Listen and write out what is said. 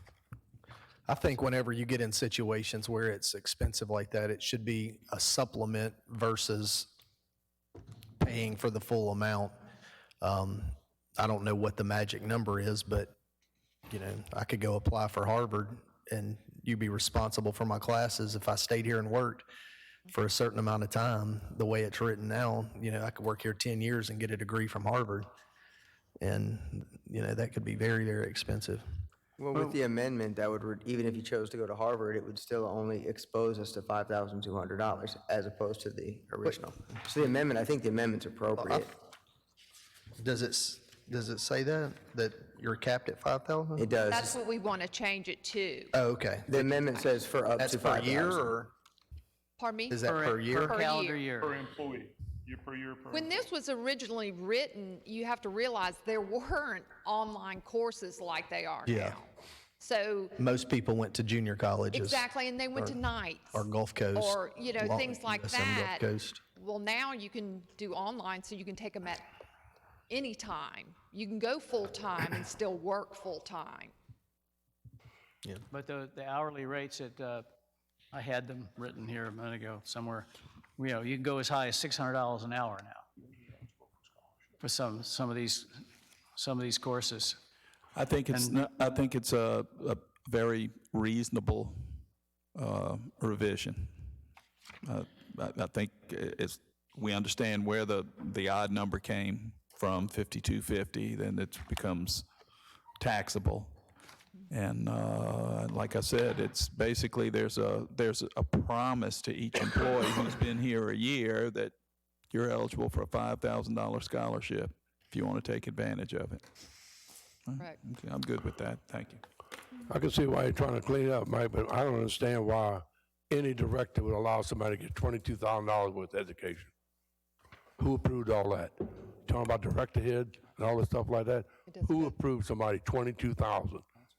I think whenever you get in situations where it's expensive like that, it should be a supplement versus paying for the full amount. Um, I don't know what the magic number is, but, you know, I could go apply for Harvard and you'd be responsible for my classes if I stayed here and worked for a certain amount of time. The way it's written now, you know, I could work here 10 years and get a degree from Harvard. And, you know, that could be very, very expensive. Well, Oh. with the amendment, that would, re- even if you chose to go to Harvard, it would still only expose us to five thousand two hundred dollars as opposed to the original. So the amendment, I think the amendment's appropriate. Does it, s- does it say that, that you're capped at 5,000? It does. That's what we want to change it to. Oh, okay. The amendment says for up That's to per five thousand. year or Pardon me? is that per year? Per calendar year. Per year. employee, year per year per. When this was originally written, you have to realize there weren't online courses like they are Yeah. now. So, Most people went to junior colleges. exactly, and they went to nights. Or Gulf Coast. Or, you know, Long- things like US and that. Gulf Coast. Well, now you can do online, so you can take them at any time. You can go full-time and still work full-time. But the, the hourly rates at, uh, I had them written here a minute ago somewhere. You know, you can go as high as six hundred dollars an hour now for some, some of these, some of these courses. I think it's, not- I think it's a, a very reasonable uh, revision. Uh, I, I think it's, we understand where the, the odd number came from, 5250, then it becomes taxable. And uh, like I said, it's basically, there's a, there's a promise to each employee who's been here a year that you're eligible for a $5,000 scholarship if you want to take advantage of it. Correct. Okay, I'm good with that, thank you. I can see why you're trying to clean it up, Mike, but I don't understand why any director would allow somebody to get twenty-two thousand dollars worth of education. Who approved all that? Talking about director head and all this stuff like that? Who approved somebody twenty-two thousand?